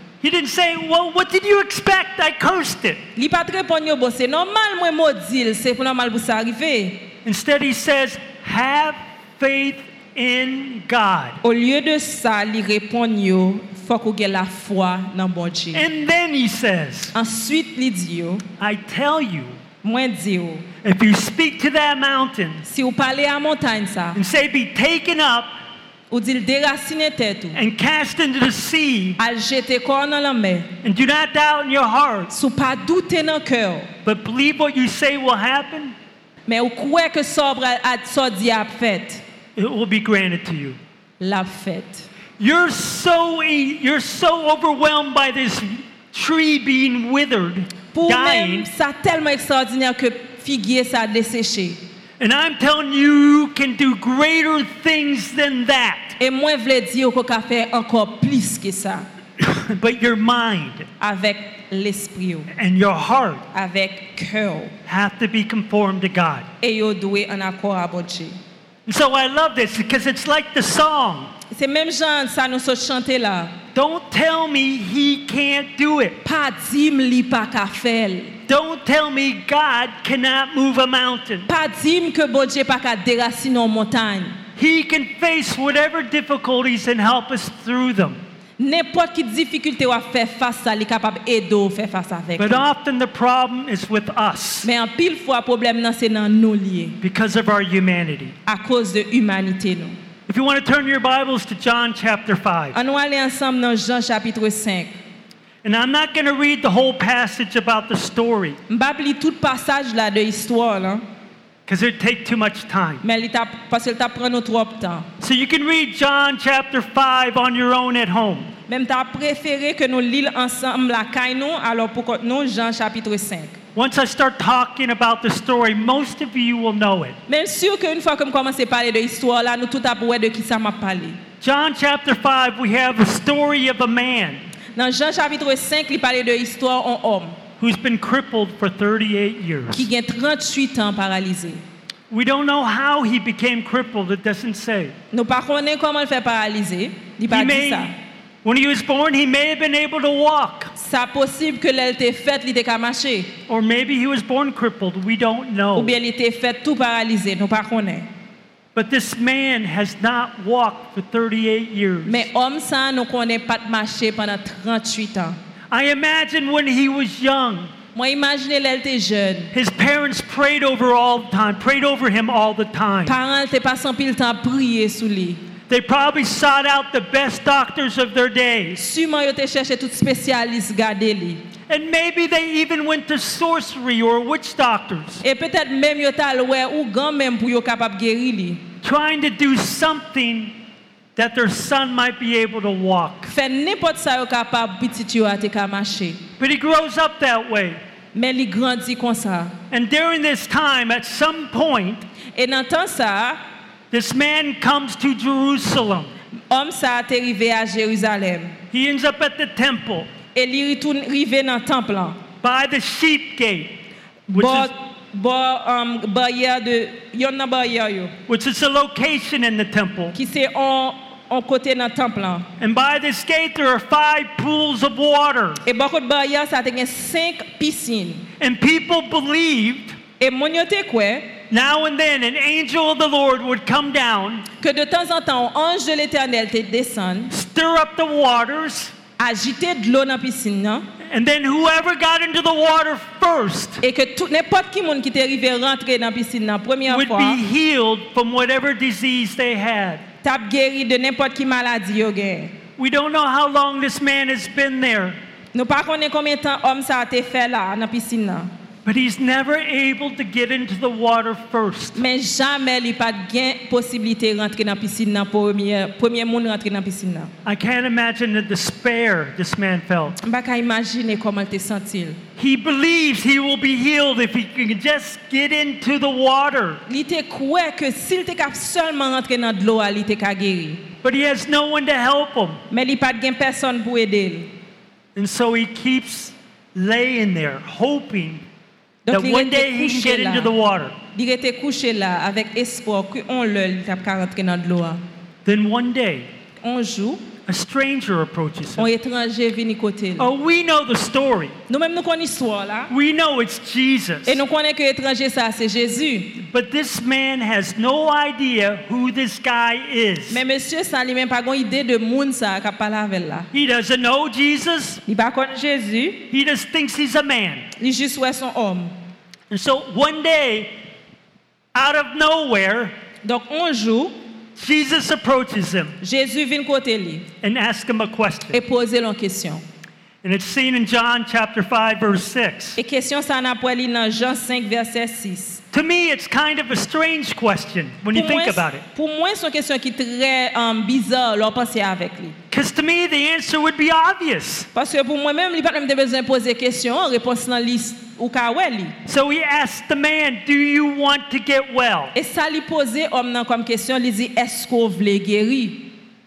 He didn't say, Well, what did you expect? I cursed it. Li pa te répondre yo, bon, c'est normal moi maudit, c'est normal pour ça arriver. Instead, he says, Have faith in God. Au lieu de ça, li répond yo, faut qu'on ait la foi dans bon Dieu. And then he says, Ensuite, li dit yo, I tell you, moi dit yo, if you speak to that mountain si vous parlez à montagne ça, and say, Be taken up ou dit le déraciner tête ou, and cast into the sea, al jeter corps dans la mer, and do not doubt in your heart, sou pas douter dans cœur, but believe what you say will happen, mais ou croyez que sobre a sorti a fait, it will be granted to you. la fête. You're so, e- you're so overwhelmed by this tree being withered, Pour même dying, ça tellement extraordinaire que figuier ça a desséché. and I'm telling you, you can do greater things than that. Et moi, je voulais dire qu'on peut faire encore plus que ça But your mind avec l'esprit, and your heart avec cœur. have to be conformed to God. Et e yo doué en accord à bon Dieu. And so I love this because it's like the song. C'est même genre ça nous sommes chanter là. Don't tell me he can't do it. Pas dim li pas qu'à faire. Don't tell me God cannot move a mountain. Pas dim que bon Dieu pas qu'à déraciner en montagne. He can face whatever difficulties and help us through them. N'importe quelle difficulté à faire face à, il est capable d'aider ou faire face avec. But nous. often the problem is with us Mais en pile fois, problème nan, c'est dans nous liés, because of our humanity. à cause de l'humanité. nous. If you want to turn your Bibles to John chapter 5, On nous aller ensemble dans Jean chapitre 5. and I'm not going to read the whole passage about the story Je ne tout passage là de l'histoire, là, because it would take too much time. mais li tap- parce qu'il t'a pris nous trop de temps. So you can read John chapter 5 on your own at home. Même t'as préféré que nous lisons ensemble la caille nous, alors pour que nous, Jean chapitre 5. Once I start talking about the story, most of you will know it. Même sûr qu'une fois que je commence à parler de l'histoire, là, nous tout à ouais de qui ça m'a parlé. John chapter 5, we have the story of a man Dans Jean chapitre 5, il parle de l'histoire en homme who's been crippled for 38 years. qui a 38 ans paralysé. We don't know how he became crippled, it doesn't say. Nous ne connaissons pas comment le fait paralyser. Il He pas dit ça. may, when he was born, he may have been able to walk, Ça possible que l'elle était faite, il était marché. or maybe he was born crippled. We don't Ou know. bien il était fait tout paralysé. Nous ne connaissons pas. But this man has not walked for 38 years. Mais homme ça, nous connaissons pas de marché pendant 38 ans. I imagine when he was young, Moi, imaginez l'elle était jeune. his parents prayed over all the time, prayed over him all the time. Parents n'étaient pas sans pile temps à prier sous lui. They probably sought out the best doctors of their days. Sûrement, ils étaient cherché tout spécialiste garder lui. And maybe they even went to sorcery or witch doctors, Et peut-être même ils étaient ouais ou grand même pour être capable de guérir lui. trying to do something that their son might be able to walk. Fait n'importe ça yo capable petit yo a te ka marcher. But he grows up that way. mais il grandit comme ça. And during this time, at some point, Et dans le temps ça, this man comes to Jerusalem. homme ça est arrivé à Jérusalem. He ends up at the temple Et il retourne arrivé dans le temple. là. by the sheep gate, which, Bon, is, bon, um, barrière de, yon nan barrière yo, which is a location in the temple. qui c'est en, en côté dans le temple. là. And by this gate, there are five pools of water. Et beaucoup de barrières, ça a gagné cinq piscines. And people believed Et mon yo te kwe, now and then an angel of the Lord would come down, que de temps en temps, un ange de l'éternel te descend, stir up the waters, agiter de l'eau dans la piscine, non? and then whoever got into the water first et que tout n'importe qui monde qui t'est arrivé rentrer dans la piscine la première would fois, be healed from whatever disease they had. t'as guéri de n'importe qui maladie yo gen. We don't know how long this man has been there, Nous pas connaît combien de temps homme ça a été fait là dans la piscine là. but he's never able to get into the water first. Mais jamais il pas de gain possibilité rentrer dans la piscine là premier premier monde rentrer dans la piscine là. I can't imagine the despair this man felt. On pas imaginer comment il t'est senti. He believes he will be healed if he can just get into the water, Il était croit que s'il t'est cap seulement rentrer dans de l'eau, il était cap guéri. but he has no one to help him. Mais il pas de gain personne pour aider. And so he keeps laying there, hoping Donc, that il one était day he can couché get là. into the water. Il était couché là avec espoir qu'on le t'a cap rentrer dans de l'eau. là. Then one day, Un jour, a stranger approaches Un him. étranger vient côté. Oh, we know the story. Nous-mêmes, nous connaissons l'histoire là. We know it's Jesus. Et nous connaissons que l'étranger, ça, c'est Jésus. But this man has no idea who this guy is. Mais monsieur, ça, lui-même, pas une idée de monde, ça, qui parle avec là. He doesn't know Jesus. Il pas connaît Jésus, He just thinks he's a man. il juste ouais son homme. And so one day, out of nowhere, Donc, un jour, Jesus approaches him Jésus vient côté lui and asks him a question. et pose lui une question. And it's seen in John chapter 5, verse 6. Et question, ça, n'a pas lu dans Jean 5, verset 6. To me, it's kind of a strange question when you moi, think about it. pour moi, c'est une question qui est très euh, bizarre, leur penser avec lui. Because to me, the answer would be obvious. Parce que pour moi-même, il n'y a pas même besoin de poser question, réponse dans liste ou cas ouais, lui. So he asked the man, Do you want to get well? Et ça lui posait homme nan comme question, il dit est-ce qu'on voulait guérir